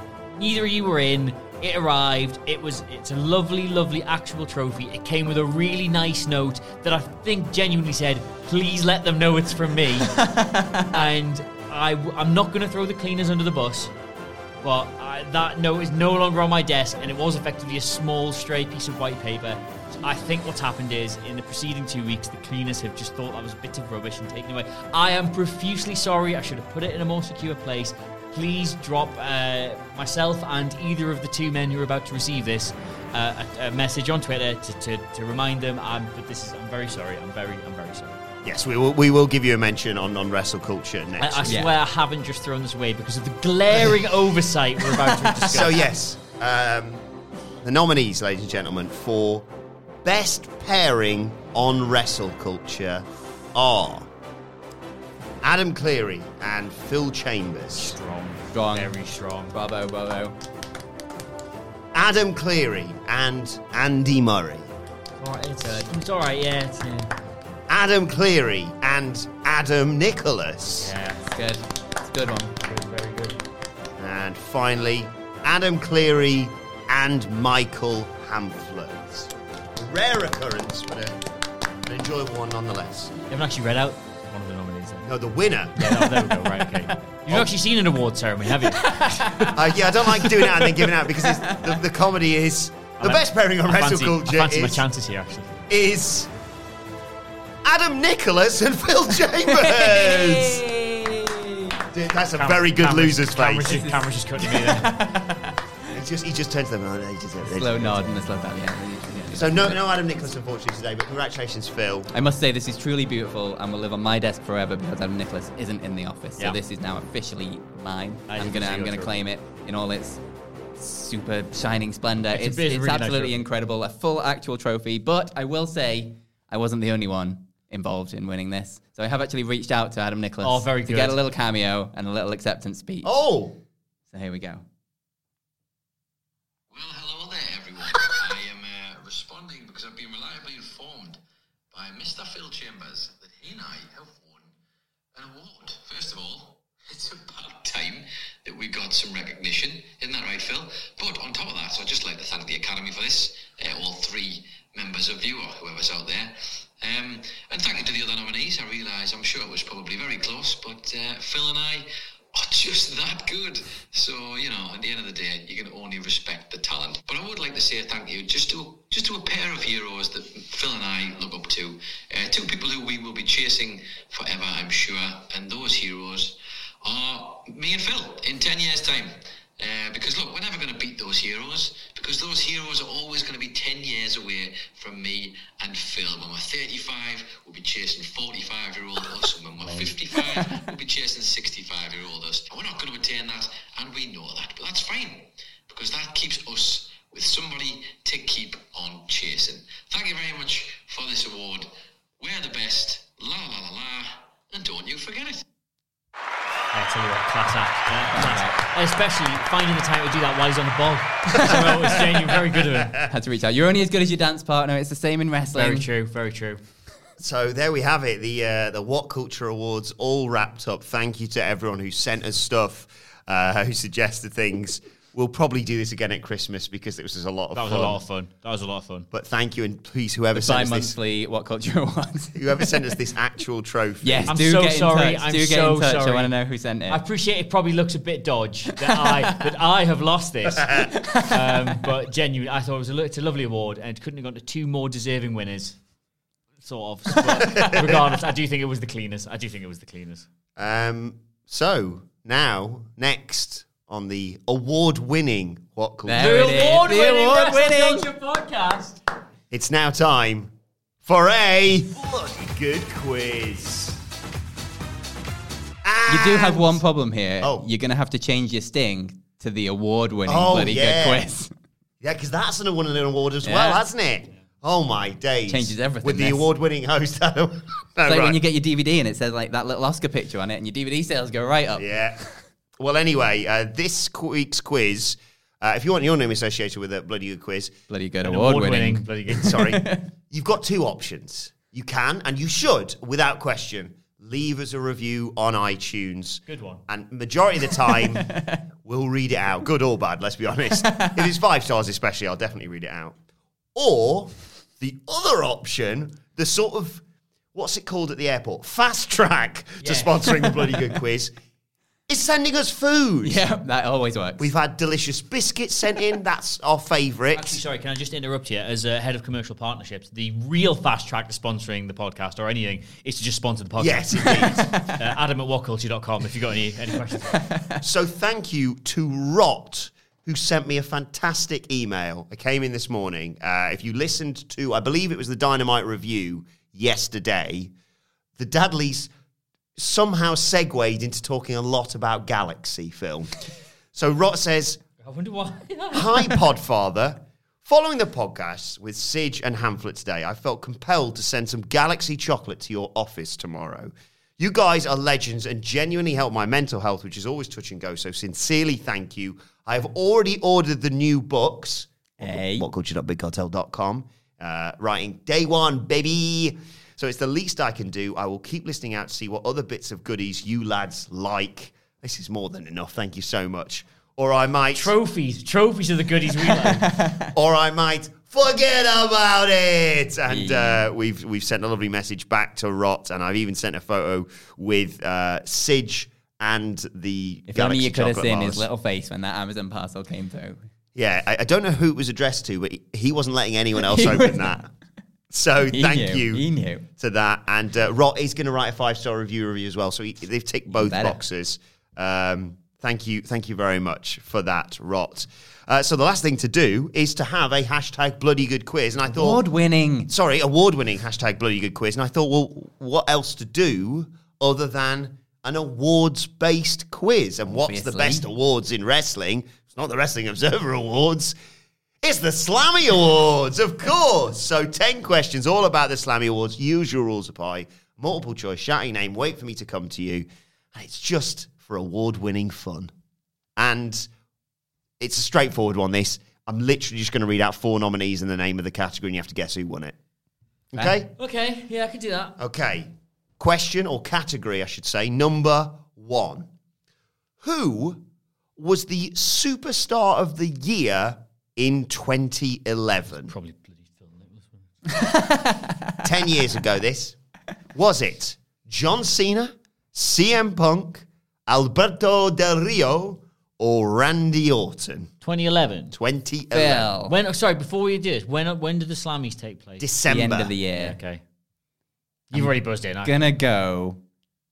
Neither of you were in. It arrived. It was. It's a lovely, lovely actual trophy. It came with a really nice note that I think genuinely said, "Please let them know it's from me." and I, am not going to throw the cleaners under the bus. But I, that note is no longer on my desk, and it was effectively a small, straight piece of white paper. I think what's happened is, in the preceding two weeks, the cleaners have just thought that was a bit of rubbish and taken it away. I am profusely sorry. I should have put it in a more secure place. Please drop uh, myself and either of the two men who are about to receive this uh, a, a message on Twitter to, to, to remind them. i but this is, I'm very sorry. I'm very, I'm very sorry. yes, we will, we will give you a mention on on Wrestle Culture next. I, I week. swear I haven't just thrown this away because of the glaring oversight we're about to discuss. so yes, um, the nominees, ladies and gentlemen, for best pairing on Wrestle Culture are Adam Cleary and Phil Chambers. strong, Strong. very strong. Bravo, bravo. Adam Cleary and Andy Murray. All right, it's, it's all right. Yeah, it's, yeah. Adam Cleary and Adam Nicholas. It's good. It's a good one. And finally, Adam Cleary and Michael Hamflet. A Rare occurrence, but a, an enjoyable one nonetheless. You haven't actually read out one of the nominees. Then. No, the winner. Yeah, no, Oh, there we go. Right, okay. Oh. You've actually seen an award ceremony, have you? Uh, yeah, I don't like doing it and then giving out because it's, the, the comedy is the I- best pairing on I Wrestle fancy, Culture I fancy my is, chances here, actually. is Adam Nicholas and Phil Chambers. Dude, that's a very good Cameron- loser's Cameron face. just- Cameron just cutting me there. It's just, he just turns them on. He just, they Slow just- nod and a slow bow. Yeah. yeah. So no, no Adam Nicholas unfortunately today, but congratulations, Phil. I must say this is truly beautiful and will live on my desk forever because Adam Nicholas isn't in the office. Yeah. So this is now officially mine. I I'm didn't gonna see I'm your gonna throat. claim it in all its super shining splendor. It's a- It's it's, it's a really nice absolutely trophy. incredible. A full actual trophy, but I will say I wasn't the only one involved in winning this. So I have actually reached out to Adam Nicholas Oh, very to good. get a little cameo and a little acceptance speech. Oh, So here we go. Well, hello there, everyone. I am uh, responding because I've been reliably informed by Mr. Phil Chambers that he and I have won an award. First of all, it's about time that we got some recognition. Isn't that right, Phil? But on top of that, I'd just like to thank the Academy for this, uh, all three members of you or whoever's out there. Um, and thank you to the other nominees. I realise I'm sure it was probably very close, but uh, Phil and I are just that good. So you know, at the end of the day, you can only respect the talent. But I would like to say thank you just to just to a pair of heroes that Phil and I look up to, uh, two people who we will be chasing forever, I'm sure. And those heroes are me and Phil in ten years' time. Uh, because look, we're never going to beat those heroes because those heroes are always going to be 10 years away from me and Phil. When we're 35, we'll be chasing 45 year old us, and when we're 55, we'll be chasing 65 year old us. And we're not going to attain that, and we know that, but that's fine because that keeps us with somebody to keep on chasing. Thank you very much for this award. We're the best, la la la la, and don't you forget it. I tell you what, class act. Yeah, class act. Especially finding the time to do that while he's on the ball. so well, it's genuine, very good of him. Had to reach out. You're only as good as your dance partner. It's the same in wrestling. Very true, very true. so there we have it. The uh, the What Culture Awards all wrapped up. Thank you to everyone who sent us stuff, uh, who suggested things. We'll probably do this again at Christmas because it was just a lot of That was fun. a lot of fun. That was a lot of fun. But thank you, and please, whoever sent us this, Bi-monthly What Culture Awards. whoever sent us this actual trophy. Yes, I'm do so get in sorry, touch. I'm do get so in touch. sorry. I want to know who sent it. I appreciate it probably looks a bit dodge that I that I have lost this, um, but genuine. I thought it was a, lo- it's a lovely award, and it couldn't have gone to two more deserving winners. sort of. But regardless, I do think it was the cleanest. I do think it was the cleanest. Um, so now, next on the award-winning what There culture, it is. award-winning The award-winning. Wrestling Culture podcast. it's now time for a bloody good quiz. You do have And- one problem here. Oh. You're going to have to change your sting to the award winning Oh, bloody yeah. good quiz. Yeah, because that's an won an award as Yeah. well, hasn't it? Oh my days! Changes everything, with the this. award-winning host. Adam. No, It's like right. when you get your DVD and it says like that little Oscar picture on it, and your DVD sales go right up. Yeah. Well, anyway, uh, this qu- week's quiz. Uh, if you want your name associated with a bloody good quiz, Bloody good An award winning. award-winning bloody good. sorry, you've got two options. You can and you should, without question, leave us a review on iTunes. Good one. And majority of the time, we'll read it out, good or bad. Let's be honest. if it's five stars, especially, I'll definitely read it out. Or the other option, the sort of what's it called at the airport? Fast track to Yeah. sponsoring the bloody good quiz. Is sending us food. Yeah, that always works. We've had delicious biscuits sent in. That's our favourite. Actually, sorry, can I just interrupt you? As a head of commercial partnerships, the real fast track to sponsoring the podcast or anything is to just sponsor the podcast. Yes, indeed. Uh, Adam at whatculture.com if you've got any, any questions. so thank you to Rot, who sent me a fantastic email. I came in this morning. Uh, if you listened to, I believe it was the Dynamite review yesterday, the Dadleys somehow segued into talking a lot about Galaxy film. so Rot says, I wonder why. Hi, Podfather. Following the podcast with Sige and Hamlet today, I felt compelled to send some Galaxy chocolate to your office tomorrow. You guys are legends and genuinely help my mental health, which is always touch and go. So sincerely, thank you. I have already ordered the new books. Hey. Whatculture.bigcartel.com. Uh, writing day one, baby. So it's the least I can do. I will keep listening out to see what other bits of goodies you lads like. This is more than enough. Thank you so much. Or I might trophies. Trophies are the goodies we like. or I might forget about it. And uh, we've we've sent a lovely message back to Rot, and I've even sent a photo with uh, Sige and the if Galaxy only you could have chocolate seen bars. his little face when that Amazon parcel came through. Yeah, I, I don't know who it was addressed to, but he, he wasn't letting anyone else He open wasn't. that. So He thank knew, you He knew. to that. And uh, Rot is going to write a five star review review as well. So he, they've ticked both Better. boxes. Um, thank you, thank you very much for that, Rot. Uh, so the last thing to do is to have a hashtag bloody good quiz, and I thought Award winning. sorry, award winning hashtag bloody good quiz. And I thought, well, what else to do other than an awards based quiz? And what's the Obviously. best awards in wrestling? It's not the Wrestling Observer Awards. It's the Slammy Awards, of course. So 10 questions all about the Slammy Awards. Usual rules apply. Multiple choice, shout your name, wait for me to come to you. And it's just for award winning fun. And it's a straightforward one, this. I'm literally just going to read out four nominees and the name of the category, and you have to guess who won it. Okay? okay, yeah, I can do that. Okay. Question or category, I should say. Number one. Who was the superstar of the year in 2011? Probably bloody Phil Nicholas. 10 years ago, this. Was it John Cena, CM Punk, Alberto Del Rio, or Randy Orton? 2011. 2011. Phil. When? oh, sorry, before we do this, when when did the Slammies take place? the December. end of the year. Okay. You've already buzzed in. I, Gonna go.